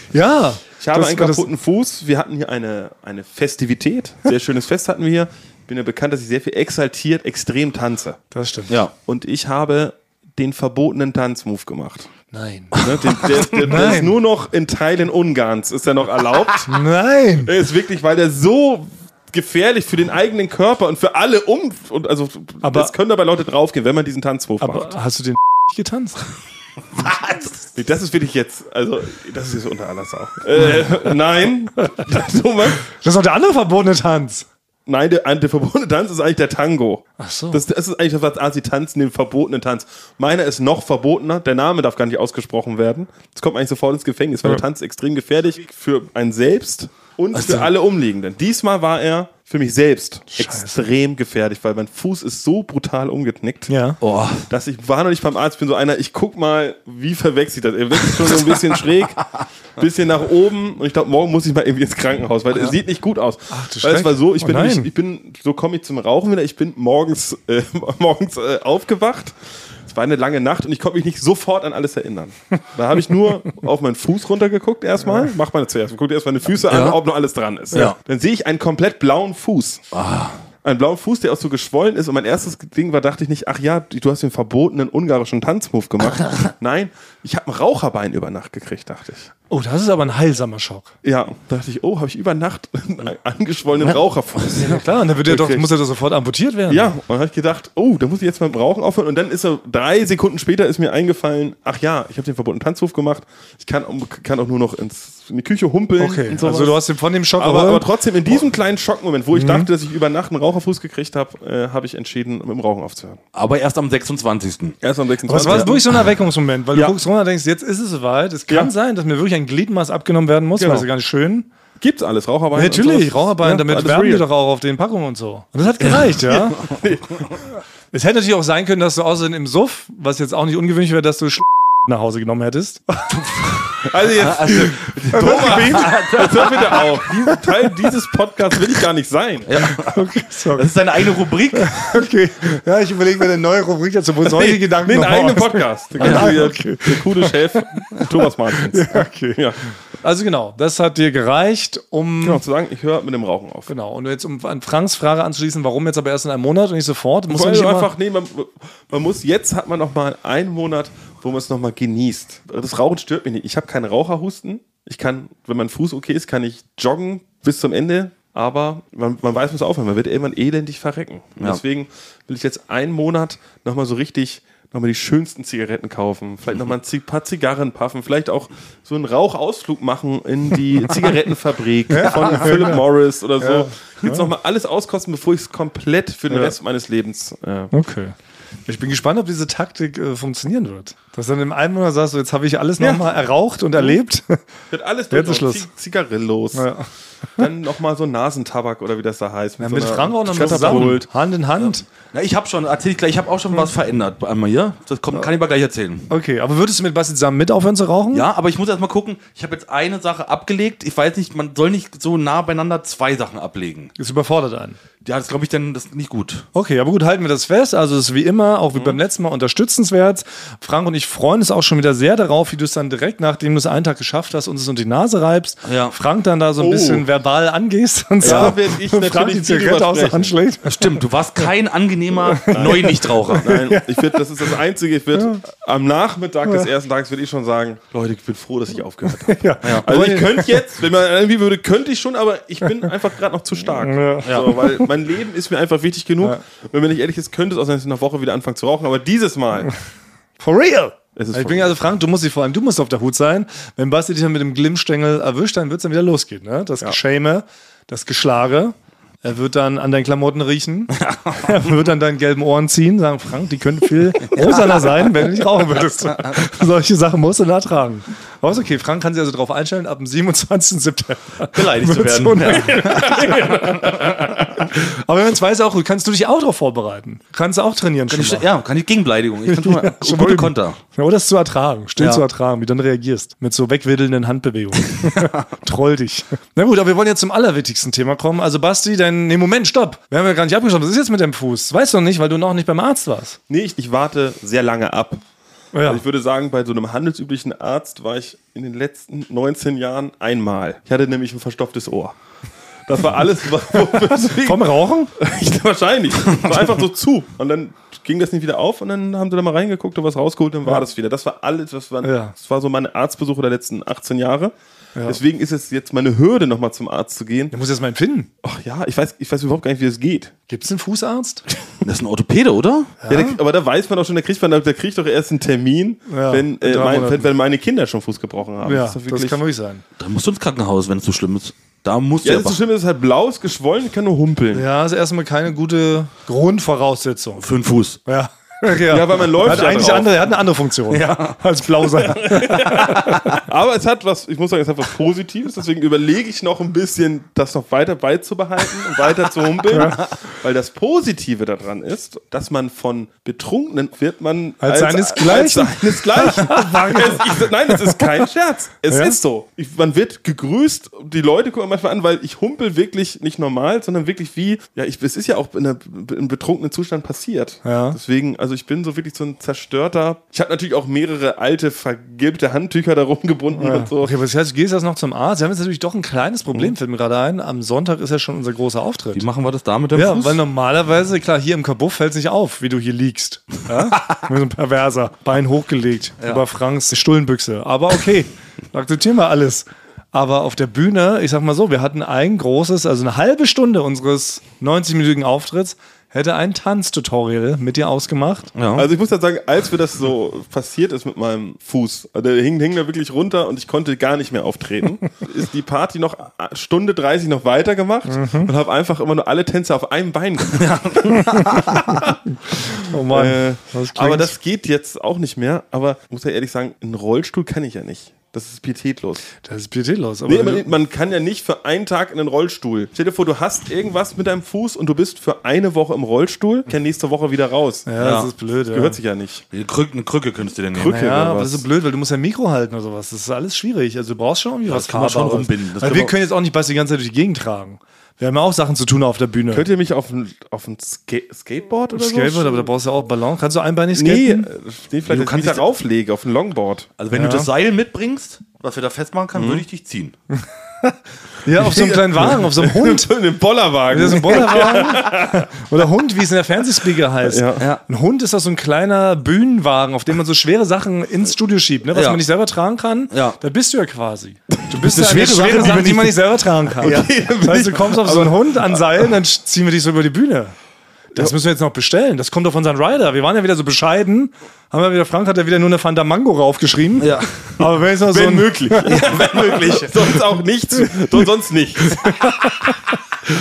Ja. Ich habe Das- einen das- kaputten Fuß. Wir hatten hier eine, eine Festivität. Sehr schönes Fest hatten wir hier. Ich bin ja bekannt, dass ich sehr viel exaltiert, extrem tanze. Das stimmt. Ja. Und ich habe den verbotenen Tanzmove gemacht. Nein. Ne, den, der, der, der ist Nein. nur noch in Teilen Ungarns, ist er noch erlaubt. Nein. Er ist wirklich, weil der so gefährlich für den eigenen Körper und für alle um und also Aber- es können dabei Leute draufgehen, wenn man diesen Tanzmove Aber macht. hast du den getanzt? Nee, Das ist wirklich jetzt, also das ist jetzt unter aller Sau. Äh, nein, Thomas, Das ist doch der andere verbotene Tanz. nein, der, der verbotene Tanz ist eigentlich der Tango. Ach so. Das, das ist eigentlich das, was Asi tanzen, den verbotenen Tanz. Meiner ist noch verbotener. Der Name darf gar nicht ausgesprochen werden. Das kommt man eigentlich sofort ins Gefängnis, weil der Tanz extrem gefährlich für einen selbst und Also für alle Umliegenden. Diesmal war er für mich selbst extrem gefährlich, weil mein Fuß ist so brutal umgeknickt. Ja. Oh. Dass ich war noch nicht beim Arzt, bin so einer, ich guck mal, wie verwechselt das. Er wirkt schon so ein bisschen schräg, bisschen nach oben. Und ich glaube, morgen muss ich mal irgendwie ins Krankenhaus, weil es sieht nicht gut aus. Ach, du weil es Schreck. war so, ich Oh bin, nein. ich, ich bin, so komme ich zum Rauchen wieder. Ich bin morgens, äh, morgens äh, aufgewacht. Es war eine lange Nacht und ich konnte mich nicht sofort an alles erinnern. Da habe ich nur auf meinen Fuß runtergeguckt erstmal. Macht man das zuerst. Man guckt erst meine Füße an, ob noch alles dran ist. Ja. Dann sehe ich einen komplett blauen Fuß. einen blauen Fuß, der auch so geschwollen ist. Und mein erstes Ding war, dachte ich nicht, ach ja, du hast den verbotenen ungarischen Tanzmove gemacht. Nein, ich habe ein Raucherbein über Nacht gekriegt, dachte ich. Oh, das ist aber ein heilsamer Schock. Ja, dachte ich, oh, habe ich über Nacht einen angeschwollenen Raucherfuß. Ja, klar, und dann wird ja doch, Wirklich. muss ja doch sofort amputiert werden. Ja, und habe ich gedacht, oh, da muss ich jetzt mit dem Rauchen aufhören. Und dann ist er drei Sekunden später ist mir eingefallen, ach ja, ich habe den verbotenen Tanzhof gemacht. Ich kann, kann auch nur noch ins, in die Küche humpeln. Okay, und sowas. also du hast den von dem Schock Mhm. aber, erholt. aber trotzdem in diesem kleinen Schockmoment, wo ich dachte, dass ich über Nacht einen Raucherfuß gekriegt habe, äh, habe ich entschieden, mit dem Rauchen aufzuhören. Aber erst am 26. Erst am Aber 26. es war wirklich so ein Erweckungsmoment, weil Ja. du guckst runter und denkst, jetzt ist es soweit. Es kann Ja. sein, dass mir wirklich ein Gliedmaß abgenommen werden muss, Genau. weil es ist gar nicht schön. Gibt's alles, Raucherbein. und Natürlich, sowas. Raucherbein, Ja, damit alles werben die real. doch auch auf den Packungen und so. Und das hat gereicht, ja. es hätte natürlich auch sein können, dass du außerdem im Suff, was jetzt auch nicht ungewöhnlich wäre, dass du Sch- nach Hause genommen hättest. Also Ah, jetzt, Thomas, jetzt hör bitte auf. Diese, Teil dieses Podcasts will ich gar nicht sein. Okay, sorry. Das ist deine eigene Rubrik. Okay. Ja, ich überlege mir eine neue Rubrik dazu, wo solche Gedanken Nee, noch einen eigenen raus- Ah, Podcast. Ja, okay. Der coole Chef Thomas Martins. Okay. Ja. Also genau, das hat dir gereicht, um Genau, zu sagen, ich höre mit dem Rauchen auf. Genau, und jetzt um an Franks Frage anzuschließen, warum jetzt aber erst in einem Monat und nicht sofort, muss Weil man nicht du immer- einfach, nee, man, man muss, jetzt hat man nochmal einen Monat, wo man es nochmal genießt. Das Rauchen stört mich nicht. Ich habe keinen Raucherhusten. Ich kann, wenn mein Fuß okay ist, kann ich joggen bis zum Ende. Aber man, man weiß, man muss aufhören. Man wird irgendwann elendig verrecken. Und Ja. Deswegen will ich jetzt einen Monat nochmal so richtig nochmal die schönsten Zigaretten kaufen, vielleicht nochmal ein Zi- paar Zigarren puffen, vielleicht auch so einen Rauchausflug machen in die Zigarettenfabrik von Philip Morris oder so. Jetzt nochmal alles auskosten, bevor ich es komplett für den Rest meines Lebens äh, Okay. Ich bin gespannt, ob diese Taktik äh, funktionieren wird. Dass dann im einen Monat sagst du, jetzt habe ich alles Ja. nochmal erraucht und erlebt. Wird alles Jetzt ist durch. Schluss. Zig- Zigarillos. Ja. Dann nochmal so Nasentabak oder wie das da heißt. Mit so einer Frank auch nochmal zusammen. Katapult. Hand in Hand. Na, ich habe schon, erzähl ich gleich, ich habe auch schon was verändert. Einmal hier. Das kommt, kann ich aber gleich erzählen. Okay, aber würdest du mit Basti zusammen mit aufhören zu rauchen? Ja, aber ich muss erst mal gucken. Ich habe jetzt eine Sache abgelegt. Ich weiß nicht, man soll nicht so nah beieinander zwei Sachen ablegen. Das überfordert einen. Ja, das glaube ich dann das ist nicht gut. Okay, aber gut, halten wir das fest. Also es ist wie immer, auch wie beim letzten Mal, unterstützenswert. Frank und ich freuen uns auch schon wieder sehr darauf, wie du es dann direkt, nachdem du es einen Tag geschafft hast, uns es um die Nase reibst. Ja. Frank dann da so ein Oh. bisschen verbal angehst und Ja, so. werd ich Frank natürlich die viel Zigarette drüber aus der Hand schlägt. Stimmt, du warst kein angenehmer Neunichtraucher. Nein, ich werd, das ist das Einzige. Ich werde am Nachmittag des ersten Tages würde ich schon sagen, Leute, ich bin froh, dass ich aufgehört habe. Ja. Also ich könnte jetzt, wenn man irgendwie würde, könnte ich schon, aber ich bin einfach gerade noch zu stark. So, weil mein Leben ist mir einfach wichtig genug. Wenn man nicht ehrlich ist, könnte es auch sein, dass ich nach Woche wieder anfangen zu rauchen. Aber dieses Mal, For real! es ist ich bin also Frank, du musst dich vor allem, du musst auf der Hut sein. Wenn Basti dich dann mit dem Glimmstängel erwischt, dann wird es dann wieder losgehen. Ne? Das Geschäme, das Geschlage. Er wird dann an deinen Klamotten riechen. er wird an deinen gelben Ohren ziehen, sagen, Frank, die könnten viel rosaner sein, wenn du nicht rauchen würdest. Solche Sachen musst du da tragen. Aber ist okay, Frank kann sich also darauf einstellen, ab dem 27. September Beleidigt zu wird's werden. Aber wenn man es weiß, auch, gut, kannst du dich auch darauf vorbereiten. Kannst du auch trainieren schon Ich, mal. ja, kann ich Gegenbeleidigung. Ich kann schon mal Schon mal gute üben. Konter. Ja, oder es zu ertragen, still Ja. zu ertragen, wie du dann reagierst. Mit so wegwiddelnden Handbewegungen. Troll dich. Na gut, aber wir wollen jetzt zum allerwichtigsten Thema kommen. Also Basti, dein, nee, Moment, stopp. Wir haben ja gar nicht abgestimmt. Was ist jetzt mit deinem Fuß? Weißt du noch nicht, weil du noch nicht beim Arzt warst. Nee, ich, ich warte sehr lange ab. Ja. Also ich würde sagen, bei so einem handelsüblichen Arzt war ich in den letzten 19 Jahren einmal. Ich hatte nämlich ein verstopftes Ohr. Das war alles. Vom Vom Rauchen? Wahrscheinlich. War einfach so zu. Und dann ging das nicht wieder auf und dann haben sie da mal reingeguckt und was rausgeholt, dann war das wieder. Das war alles, das war, Ja. das war so meine Arztbesuche der letzten 18 Jahre. Deswegen ist es jetzt meine Hürde, nochmal zum Arzt zu gehen. Der muss jetzt mal empfinden. Ach ja, ich weiß, ich weiß überhaupt gar nicht, wie es geht. Gibt es einen Fußarzt? Das ist ein Orthopäde, oder? Ja, der, aber da weiß man doch schon, der kriegt, man, der kriegt doch erst einen Termin, Ja, wenn, in äh, drei mein, Monaten. wenn, wenn meine Kinder schon Fuß gebrochen haben. Ja, ist doch das, kann wirklich sein. Dann musst du ins Krankenhaus, wenn es so schlimm ist. Da musst du ja, ja, das ist so aber schlimm, es ist halt blau, ist geschwollen, ich kann nur humpeln. Ja, ist erstmal keine gute Grundvoraussetzung. für den Fuß. Ja. Ja, weil man läuft hat ja eigentlich drauf. andere, er hat eine andere Funktion ja. als blau sein. Aber es hat was, ich muss sagen, es hat was Positives, deswegen überlege ich noch ein bisschen, das noch weiter beizubehalten und weiter zu humpeln. Weil das Positive daran ist, dass man von Betrunkenen wird man Als seinesgleichen. Als seinesgleichen. es, ich, nein, das ist kein Scherz. Es Ja? ist so. Ich, man wird gegrüßt, die Leute gucken manchmal an, weil ich humpel wirklich nicht normal, sondern wirklich wie, ja, ich, es ist ja auch in einer- in einem betrunkenen Zustand passiert. Ja. Deswegen, also ich bin so wirklich so ein zerstörter. Ich habe natürlich auch mehrere alte, vergilbte Handtücher da rumgebunden und so. Okay, was heißt, du gehst jetzt noch zum Arzt? Wir haben jetzt natürlich doch ein kleines Problem, fällt mir gerade ein. Am Sonntag ist ja schon unser großer Auftritt. Wie machen wir das da mit dem ja, Fuß? weil Weil normalerweise, klar, hier im Kabuff fällt es nicht auf, wie du hier liegst. Ja? Wie so ein Perverser, Bein hochgelegt, über Franks Stullenbüchse. Aber okay, akzeptieren wir alles. Aber auf der Bühne, ich sag mal so, wir hatten ein großes, also eine halbe Stunde unseres 90-minütigen Auftritts, hätte ein Tanztutorial mit dir ausgemacht. Ja. Also ich muss halt sagen, als mir das so passiert ist mit meinem Fuß, also der hing, hing da wirklich runter und ich konnte gar nicht mehr auftreten, ist die Party noch a- Stunde 30 noch weitergemacht Mhm. und habe einfach immer nur alle Tänze auf einem Bein gemacht. Oh Mann. Äh, das klingt- aber das geht jetzt auch nicht mehr. Aber ich muss ja ehrlich sagen, einen Rollstuhl kann ich ja nicht. Das ist pietätlos. das ist pietätlos. Aber Nee, man, man kann ja nicht für einen Tag in den Rollstuhl. Stell dir vor, du hast irgendwas mit deinem Fuß und du bist für eine Woche im Rollstuhl, kann nächste Woche wieder raus. ja, das ist blöd. Ja. Gehört sich ja nicht. Eine Krücke, eine Krücke könntest du denn nehmen. Krücke. Ja, oder aber was? das ist so blöd, weil du musst ja ein Mikro halten oder sowas. Das ist alles schwierig. Also du brauchst schon irgendwie was kann man schon Fahrbares. rumbinden. Das Weil können wir wir- können jetzt auch nicht Basti die ganze Zeit durch die Gegend tragen. Wir haben ja auch Sachen zu tun auf der Bühne. Könnt ihr mich auf ein, auf ein Ska Skateboard oder Skateboard, so? aber da brauchst du ja auch Ballon. Kannst du einbeinig Nee, äh, skaten? nee, vielleicht du kannst kannst dich- mich darauf legen, auf ein Longboard. Also wenn du das Seil mitbringst, was wir da festmachen können, würde ich dich ziehen. Ja, auf so einem kleinen Wagen, auf so einem Hund. In den Bollerwagen. Also- Das ist ein Bollerwagen. Oder Hund, wie es in der Fernsehspiegel heißt. Ja. Ein Hund ist doch so ein kleiner Bühnenwagen, auf dem man so schwere Sachen ins Studio schiebt, ne, was Ja. man nicht selber tragen kann. Ja. Da bist du ja quasi. Du bist eine ja eine schwere Sache, schwere die Sache, man die nicht- man nicht selber tragen kann. Das heißt, du kommst auf so einen Hund an Seilen, dann sch- ziehen wir dich so über die Bühne. Das müssen wir jetzt noch bestellen. Das kommt auf unseren Rider. Wir waren ja wieder so bescheiden. Haben wir wieder, Frank hat ja wieder nur eine Fanta Mango raufgeschrieben. Ja. Aber wenn es noch so wenn ein möglich. wenn möglich. Sonst auch nichts. Sonst nichts.